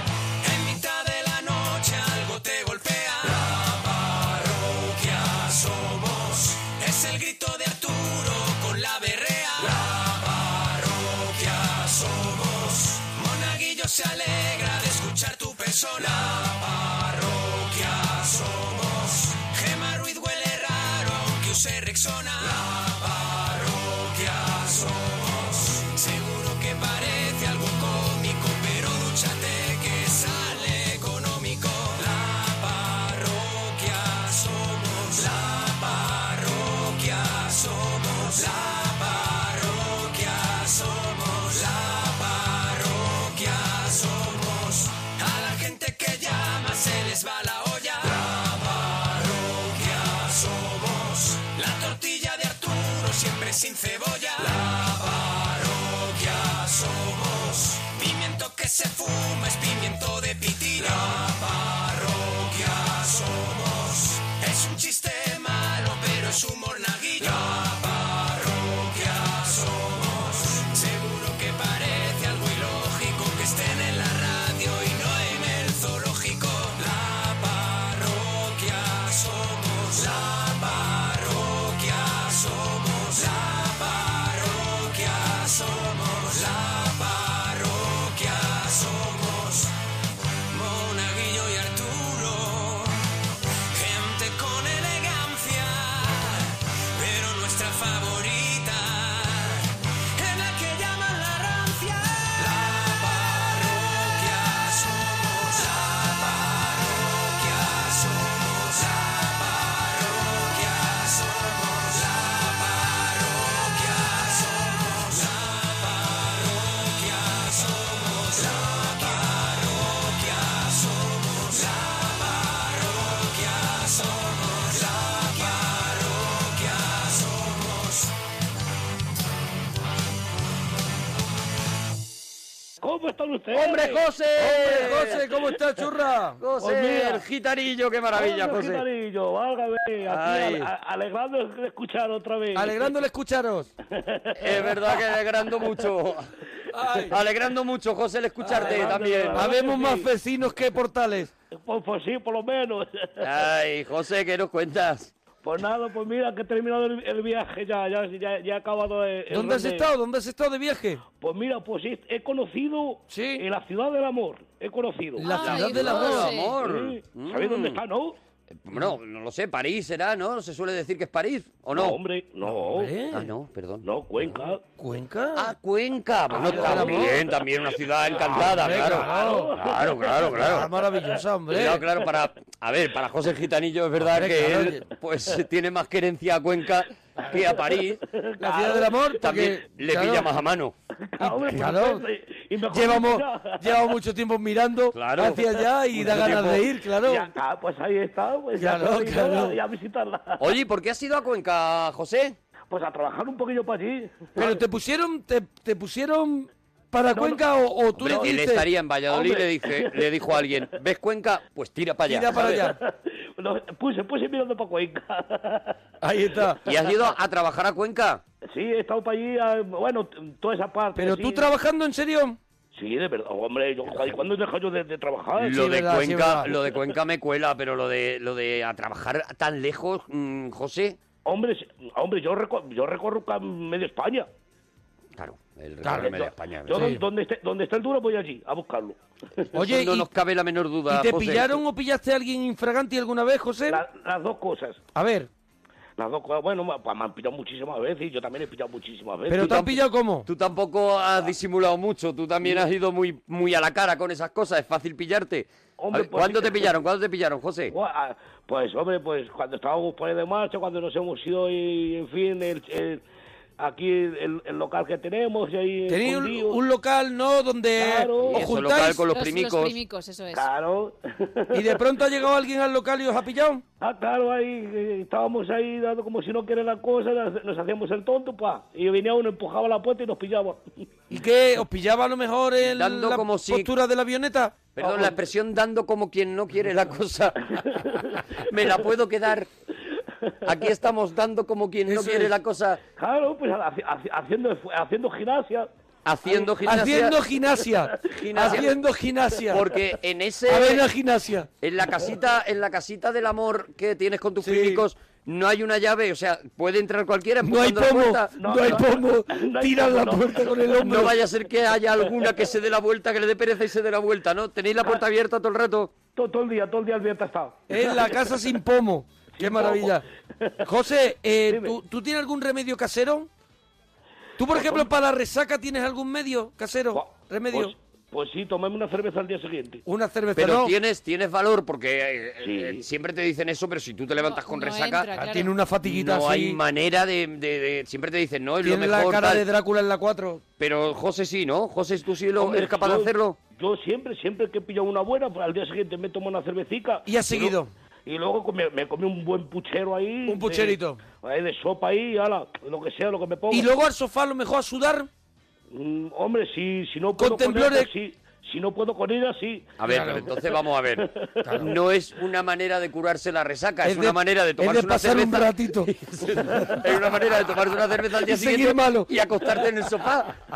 persona. La parroquia somos. Seguro que parece algo cómico, pero dúchate que sale económico. La parroquia somos. La parroquia somos. La parroquia somos. La parroquia somos. A la gente que llama se les va la olla. La parroquia somos. La tortilla de Arturo siempre sin cebolla. La parroquia somos. Pimiento que se fuma es pimiento de pitina. La parroquia somos. Es un chiste malo, pero es humor naguillo. La parroquia somos. Seguro que parece algo ilógico que estén en la radio y no en el zoológico. La parroquia somos. La parroquia somos. La parroquia somos. La parroquia somos. Monaguillo y Arturo. Gente con elegancia. Pero nuestra favorita. En la que llaman la rancia La parroquia somos La parroquia somos La parroquia somos La parroquia somos La parroquia somos La parroquia somos La parroquia somos La parroquia somos ¿Cómo están ustedes? ¡Hombre, José! ¡Hombre, José! ¿Cómo estás, churra? José, Pues mira. el gitanillo, qué maravilla, Hombre, José. Gitanillo, válgame, aquí Ay. ale- a- alegrando de escuchar otra vez. Alegrándole escucharos. Es verdad que alegrando mucho. Alegrando mucho, José, el escucharte Ay, también. anda, anda. Habemos sí. más vecinos que portales. Pues, pues sí, por lo menos. Ay, José, ¿qué nos cuentas? Pues nada, pues mira que he terminado el, el viaje ya, ya, ya, ya he acabado el, el ¿Dónde has rondeo. estado? ¿Dónde has estado de viaje? Pues mira, pues he, he conocido Sí. en la ciudad del amor, he conocido. La Ay, ciudad del amor. José. Del amor. Eh, Sí. ¿Sabéis dónde está, no? No, no lo sé, París será, ¿no? Se suele decir que es París, ¿o no? hombre, no, ¿Eh? Ah, no, perdón. no, Cuenca. ¿Cuenca? Ah, Cuenca. Bueno, claro. también, también una ciudad encantada, Hombre, claro. Claro, claro, Ah, claro. maravillosa, hombre. Cuidado, claro, para... A ver, para José el Gitanillo es verdad Hombre, que claro, él pues tiene más querencia a Cuenca que a París. La ciudad del amor, porque, También le claro, pilla más a mano. Ah, Hombre, pues, claro. y mejor Llevamos, ya. llevamos mucho tiempo mirando Claro. hacia allá y da Mucho ganas de tiempo. ir, claro. Y acá, pues ahí está, pues ya Claro, estoy, nada, claro. ya a visitarla. Oye, ¿y ¿por qué has ido a Cuenca, José? Pues a trabajar un poquillo para allí. Pero te pusieron, te, te pusieron para Cuenca o, o tú Hombre, le él dijiste... estaría en Valladolid Hombre. le, dije, le dijo a alguien, ¿ves Cuenca? Pues tira para allá. Tira para ¿sabes? allá. Lo- puse, puse mirando para Cuenca. Ahí está. ¿Y has ido a trabajar a Cuenca? Sí, he estado para allí, ah, bueno, t- toda esa parte. Pero sí. tú trabajando en serio. Sí, de verdad, hombre, yo, joder, ¿cuándo he dejado yo de, de trabajar? Lo sí, de verdad, sí, Cuenca, verdad. lo de Cuenca me cuela, pero lo de lo de a trabajar tan lejos, mm, José, Hombre, sí, hombre yo, reco- yo recorro ca- medio España. claro, el Claro, recorrerme de Yo- España. Yo, ¿verdad? Sí. donde, esté, donde esté el duro voy allí, a buscarlo. Oye, no ¿y, nos cabe la menor duda. y te José. pillaron o pillaste a alguien infraganti alguna vez, José? La- las dos cosas. A ver, Las dos cosas, bueno, ma- pa- me han pillado muchísimas veces y yo también he pillado muchísimas veces. pero te han tamp- pillado cómo? Tú tampoco has disimulado mucho, tú también has ido muy muy a la cara con esas cosas, es fácil pillarte. A Hombre, ver, pues ¿Cuándo sí. te pillaron? ¿Cuándo te pillaron, José? Gua- ah, Pues hombre, pues cuando estábamos por ahí de marcha, cuando nos hemos ido y en fin, el, el- aquí el, el local que tenemos y ahí Tenéis un, escondido. un local, ¿no? Donde Claro. os Y eso, local juntáis con los Los- primicos. Los primicos, eso es. Claro. y de pronto ha llegado alguien al local y os ha pillado. ah, claro, ahí eh, estábamos ahí dando como si no quiere la cosa, nos, nos hacíamos el tonto, pa. Y venía uno, empujaba la puerta y nos pillaba. ¿Y qué? ¿Os pillaba a lo mejor en Dando la como si- postura de la avioneta? Perdón, la expresión dando como quien no quiere la cosa. Me la puedo quedar. Aquí estamos dando como quien no Eso quiere es. la cosa, Claro, pues haci- haci- haciendo, esfu- haciendo gimnasia. haciendo gimnasia. Haciendo gimnasia. Gimnasia. Haciendo gimnasia. Porque en ese Avena gimnasia. en la casita, en la casita del amor que tienes con tus Sí. primicos, no hay una llave, o sea, puede entrar cualquiera No hay empujando la pomo, puerta. no, No, hay no, pomo. no hay Tiran pomo, la no. puerta con el hombro. No vaya a ser que haya alguna que se dé la vuelta, que le dé pereza y se dé la vuelta, ¿no? Tenéis la puerta abierta todo el rato. Todo, todo el día, todo el día el viernes estaba. En la casa sin pomo. Qué maravilla. José, eh, Dime. ¿tú, tú tienes algún remedio casero? ¿Tú, Ah, por ejemplo, para la resaca tienes algún medio casero? ¿Remedio? Pues, pues sí, tomame una cerveza al día siguiente. Una cerveza, Pero no. tienes, tienes valor, porque eh, eh, Sí. siempre te dicen eso, pero si tú te levantas No, con no resaca, entra, Ah, claro. Tiene una fatiguita no así. hay manera de, de- de- Siempre te dicen, no, es lo tiene mejor. la cara tal. de Drácula en la 4. Pero José sí, ¿no? José, ¿tú sí lo, Hombre, eres capaz yo- de hacerlo? Yo siempre, siempre que he pillado una buena, pues al día siguiente me tomo una cervecita. Y has seguido. luego- Y luego com- me, me comí un buen puchero ahí. Un de- pucherito. ahí de sopa ahí, ala, lo que sea, lo que me ponga. Y luego al sofá a lo mejor a sudar. Mm, hombre, si, si no puedo Con con, temblores. ella, sí. Si no puedo con ella, sí. A ver, Claro. pero entonces vamos a ver. No es una manera de curarse la resaca, es, de- una manera de es tomarse una pasar un cerveza. ratito. es una manera de tomarse una cerveza al día Y seguir siguiente malo. y acostarte en el sofá.